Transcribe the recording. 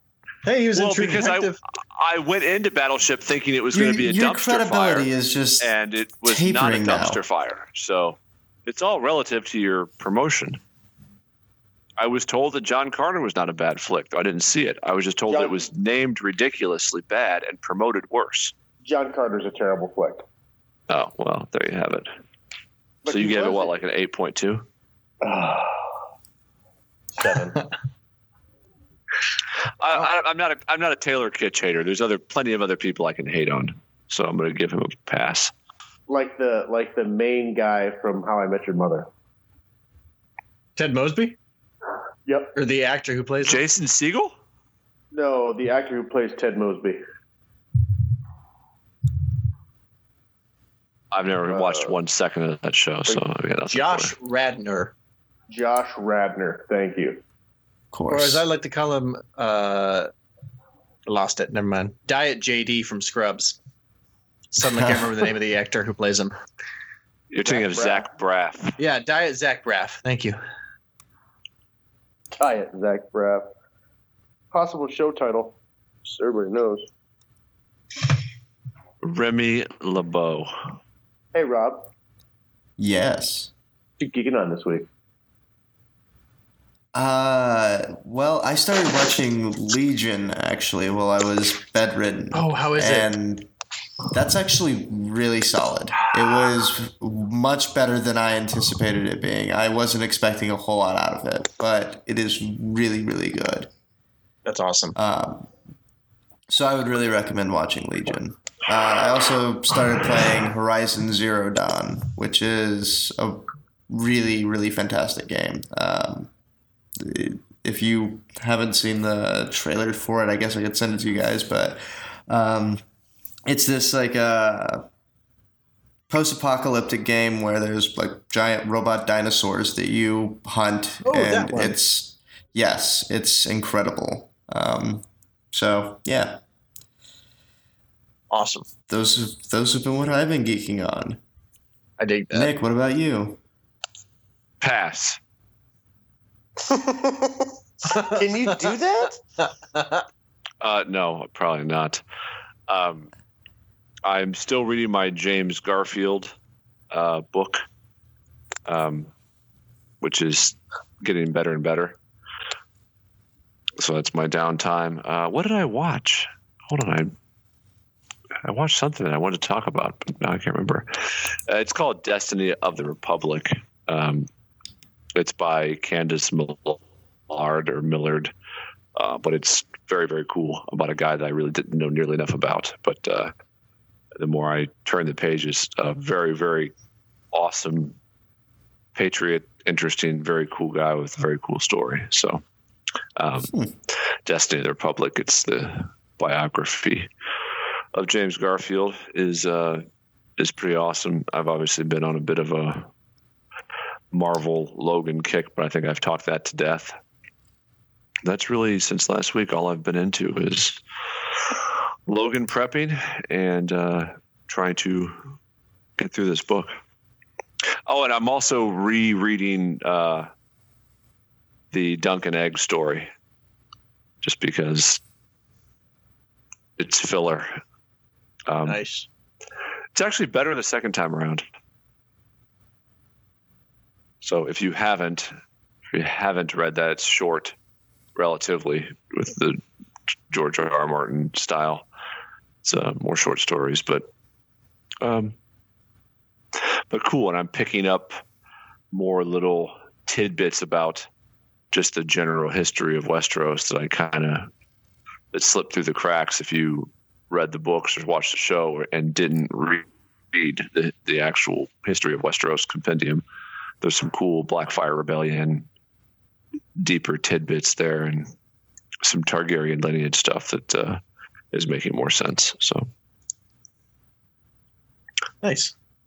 Hey, he was in Well, True because I- Detective. I went into Battleship thinking it was Your, going to be a your dumpster fire. credibility is just and it was not a tapering now. dumpster fire. So it's all relative to your promotion. I was told that John Carter was not a bad flick, though I didn't see it. I was just told John- it was named ridiculously bad and promoted worse. John Carter's a terrible flick. Oh well, there you have it. But so you he gave it was- what, like an eight point two? Seven. I, I, I'm not a I'm not a Taylor Kitsch hater. There's other plenty of other people I can hate on, so I'm going to give him a pass. like the like the main guy from How I Met Your Mother. Ted Mosby? Yep. Or the actor who plays Jason Siegel? No, the actor who plays Ted Mosby. I've never Uh, watched one second of that show, so yeah, that's Josh Radner. Josh Radner. Thank you. of Or as course. I like to call him, uh, lost it. Never mind. Diet JD from Scrubs. Suddenly can't remember the name of the actor who plays him. You're thinking of Zach Zach Braff. Yeah, Diet Zach Braff. Thank you. Diet Zach Braff. Possible show title. Everybody knows. Remy LeBeau. Hey Rob, yes. what you geeking on this week? Uh, well, I started watching Legion actually while I was bedridden. Oh, how is it? and that's actually really solid. It was much better than I anticipated it being. I wasn't expecting a whole lot out of it, but it is really, really good. That's awesome. Um, so I would really recommend watching Legion. Uh, I also started playing Horizon Zero Dawn, which is a really, really fantastic game. Um, if you haven't seen the trailer for it, I guess I could send it to you guys. But um, it's this like uh, post-apocalyptic game where there's like giant robot dinosaurs that you hunt, Oh, that and one. it's yes, it's incredible. Um, so yeah, Awesome. those those have been what I've been geeking on. I dig that. Nick, what about you? Pass. Can you do that? Uh, no, probably not. Um, I'm still reading my James Garfield uh, book, um, which is getting better and better. So that's my downtime. Uh, what did I watch? Hold on, I I watched something that I wanted to talk about, but now I can't remember. Uh, it's called Destiny of the Republic. Um, It's by Candace Millard or Millard, uh, but it's very very cool about a guy that I really didn't know nearly enough about. But uh, the more I turn the pages, a very very awesome patriot, interesting, very cool guy with a very cool story. So, um, Destiny of the Republic. It's the biography of James Garfield is uh, is pretty awesome. I've obviously been on a bit of a Marvel Logan kick, but I think I've talked that to death. That's really since last week. All I've been into is Logan prepping and uh, trying to get through this book. Oh, and I'm also rereading uh, the Duncan Egg story, just because it's filler. Um, Nice. It's actually better the second time around. So if you haven't, if you haven't read that, it's short, relatively, with the George R. R. Martin style. It's uh, more short stories, but um, but cool. And I'm picking up more little tidbits about just the general history of Westeros that I kind of that slipped through the cracks if you read the books or watched the show and didn't re- read the, the actual history of Westeros compendium. There's some cool Blackfire Rebellion, deeper tidbits there, and some Targaryen lineage stuff that uh, is making more sense. So Nice.